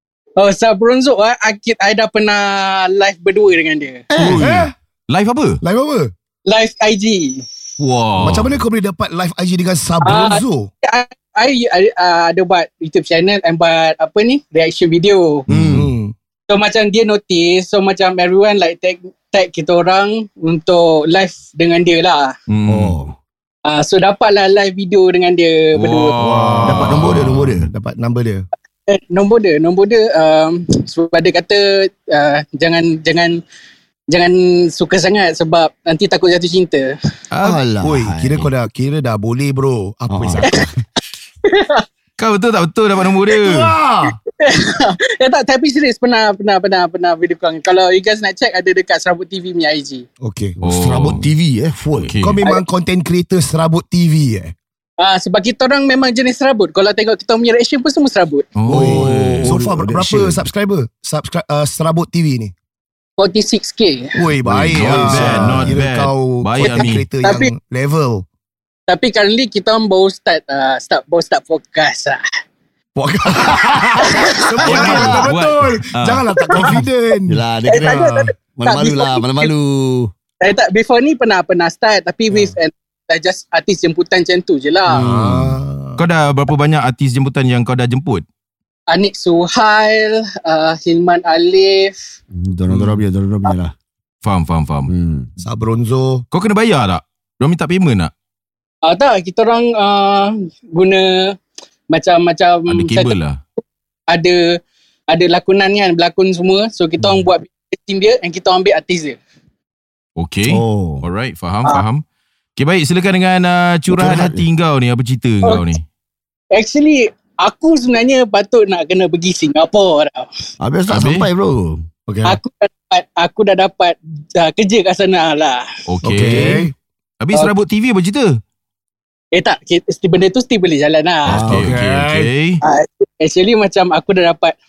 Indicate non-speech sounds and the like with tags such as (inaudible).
Oh Sabronzo ah, I, I dah pernah live berdua dengan dia. Ui. Eh? Live apa? Live apa? Live IG. Wow. Macam mana kau boleh dapat live IG dengan Sabronzo? I, I uh, ada buat YouTube channel and buat apa ni reaction video. Hmm. So macam dia notice so macam everyone like tag tag kita orang untuk live dengan dia lah. Hmm. Oh. Uh, so dapatlah live video dengan dia berdua. Wow. Dapat nombor dia, nombor dia. Dapat number dia. Nombor dia, nombor dia um, sebab dia kata uh, jangan jangan jangan suka sangat sebab nanti takut jatuh cinta. Ah, Alah. Oi, kira kau dah kira dah boleh bro. Apa Ah. yang (laughs) Kau betul tak betul dapat nombor dia? Eh tak tapi serius pernah pernah pernah pernah video call. Kalau you guys nak check ada dekat Serabut TV punya IG. Okay. Oh. Serabut TV eh, full. Okay. Kau memang content creator serabut TV eh? Ah sebab kita orang memang jenis serabut. Kalau tengok kita punya reaction pun semua serabut. Oh. So Oh, far dia- berapa share. subscriber? Subscribe uh, serabut TV ni. 46k. Woi, baik not lah. bad, not Kira bad. kau Baik, Ami. creator Tapi- yang level. Tapi currently kita orang baru start uh, start baru start podcast lah. Sebut Ya, lah buat. betul-betul. Ah. Janganlah tak confident. Yelah, dia Eh, kena ada. malu-malu lah, Tak, malu-malu. Eh tak before ni pernah pernah start tapi with an uh, just artis jemputan macam tu je lah. Hmm. Kau dah berapa banyak artis jemputan yang kau dah jemput? Anik Suhail, uh, Hilman Alif. Hmm, Dorang-dorang punya, dorang-dorang punya lah. Faham, faham, faham. Hmm. Sabronzo. Kau kena bayar tak? Diorang minta payment tak? Ah tak, kita orang uh, guna macam-macam Ada kabel lah. ada ada lakonan kan, berlakon semua. So kita orang buat team dia and kita orang ambil artis dia. Okay. Oh. Alright, faham, faham. Okay, baik. Silakan dengan uh, curahan Curahan hati kau ni. Apa cerita kau ni? Actually, aku sebenarnya patut nak kena pergi Singapura tau. Habis tak Habis? sampai bro. Okay. Aku dah dapat aku dah dapat uh, kerja kat sana lah. Okay. Okay. Habis serabut TV apa cerita? Eh tak, benda tu still boleh jalan lah. Ah, Okay, okay. okay, okay. Uh, actually macam aku dah dapat